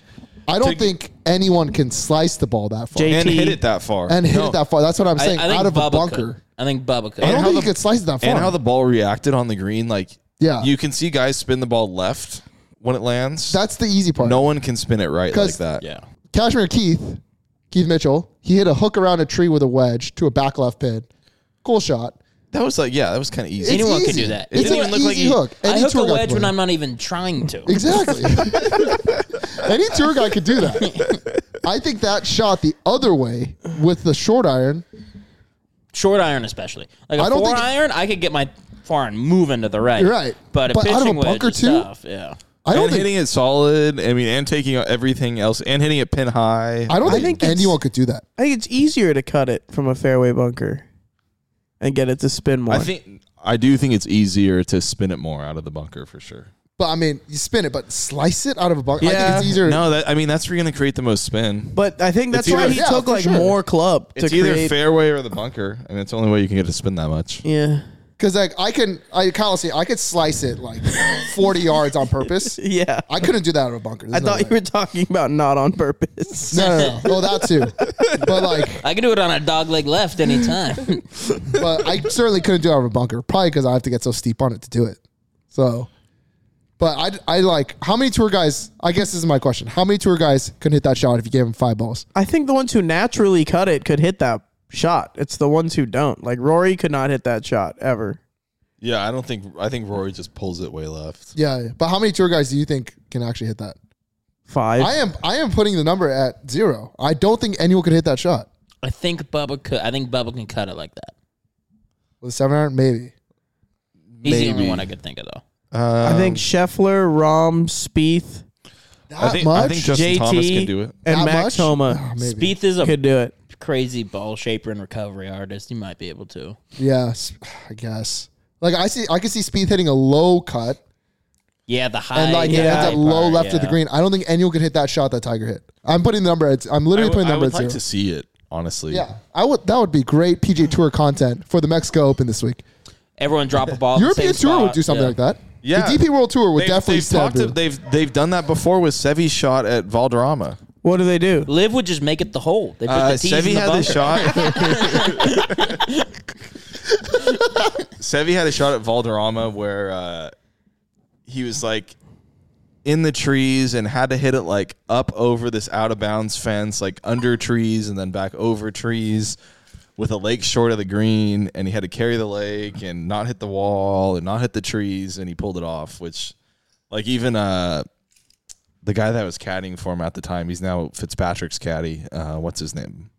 I don't think anyone can slice the ball that far JT. and hit it that far. and hit No. it that far. That's what I'm I, saying. I think out of Bubba a bunker. Could. I think Bubba could. I don't how think you the- could slice it that far. and how the ball reacted on the green. Like, Yeah. you can see guys spin the ball left when it lands. That's the easy part. no one can spin it right 'Cause- like that. yeah. Cashmere Keith, Keith Mitchell, he hit a hook around a tree with a wedge to a back left pin. Cool shot. That was like, yeah, that was kind of easy. It's Anyone could easy. do that. It It's didn't an even look like easy he- hook. I Any hook a tour guide wedge can when play. I'm not even trying to. Exactly. Any tour guy could do that. I think that shot the other way with the short iron. Short iron, especially. Like a I don't four think- iron, I could get my four iron moving to the right. You're right. But a But out of a pitching wedge bunker is too? tough. Yeah. I don't and think hitting it solid. I mean, and taking everything else, and hitting it pin high. I don't I think, think it's- anyone could do that. I think it's easier to cut it from a fairway bunker and get it to spin more. I think I do think it's easier to spin it more out of the bunker for sure. But I mean, you spin it, but slice it out of a bunker. I think Yeah. it's easier. No, that I mean that's where you're gonna create the most spin. But I think that's It's why either- he Yeah, took for like sure. more club it's to either create. fairway or the bunker, and it's the only way you can get to spin that much. yeah. Because like I can, I kind of see, I could slice it like forty yards on purpose. Yeah. I couldn't do that out of a bunker. I thought you were talking about not on purpose. No, no, no. Oh, that too. But like, I could do it on a dog leg left anytime. but I certainly couldn't do it out of a bunker. Probably because I have to get so steep on it to do it. So, but I, I like how many tour guys? I guess this is my question. How many tour guys can hit that shot if you gave them five balls? I think the ones who naturally cut it could hit that shot. It's the ones who don't. Like Rory could not hit that shot ever. Yeah, I don't think I think Rory just pulls it way left. Yeah, yeah. but how many tour guys do you think can actually hit that? Five. I am I am putting the number at zero. I don't think anyone could hit that shot I think Bubba could. I think Bubba can cut it like that. with a seven iron. Maybe He's the Maybe. only one I could think of though. I um, think Scheffler, Rom, Spieth, that I think much. I think Justin JT, Thomas can do it. and That Max much? Homa Oh, maybe. Beath is a could do it. crazy ball shaper and recovery artist. He might be able to. Yeah, s- I guess. Like I see, I could see Speed hitting a low cut, Yeah, the high and like it the ends high up low part, left of the yeah. green. I don't think anyone could hit that shot that Tiger hit. I'm putting the number. At, I'm literally I would, putting the I number would at like zero. to see it, honestly. yeah, I would. That would be great PJ Tour content for the Mexico Open this week. Everyone drop a ball. at the European same Tour would spot, do something yeah. like that. Yeah. the DP World Tour would They've, definitely they've, talked stab to- they've they've done that before with Sevi's shot at Valderrama. What do they do? Liv would just make it the hole. They put Uh, the tees in the Sevi had bunker. this shot. Sevi had a shot at Valderrama where uh, he was like in the trees and had to hit it like up over this out of bounds fence, like under trees and then back over trees with a lake short of the green. And he had to carry the lake and not hit the wall and not hit the trees. And he pulled it off, which, like, even. Uh, the guy that was caddying for him at the time, he's now Fitzpatrick's caddy. Uh, what's his name?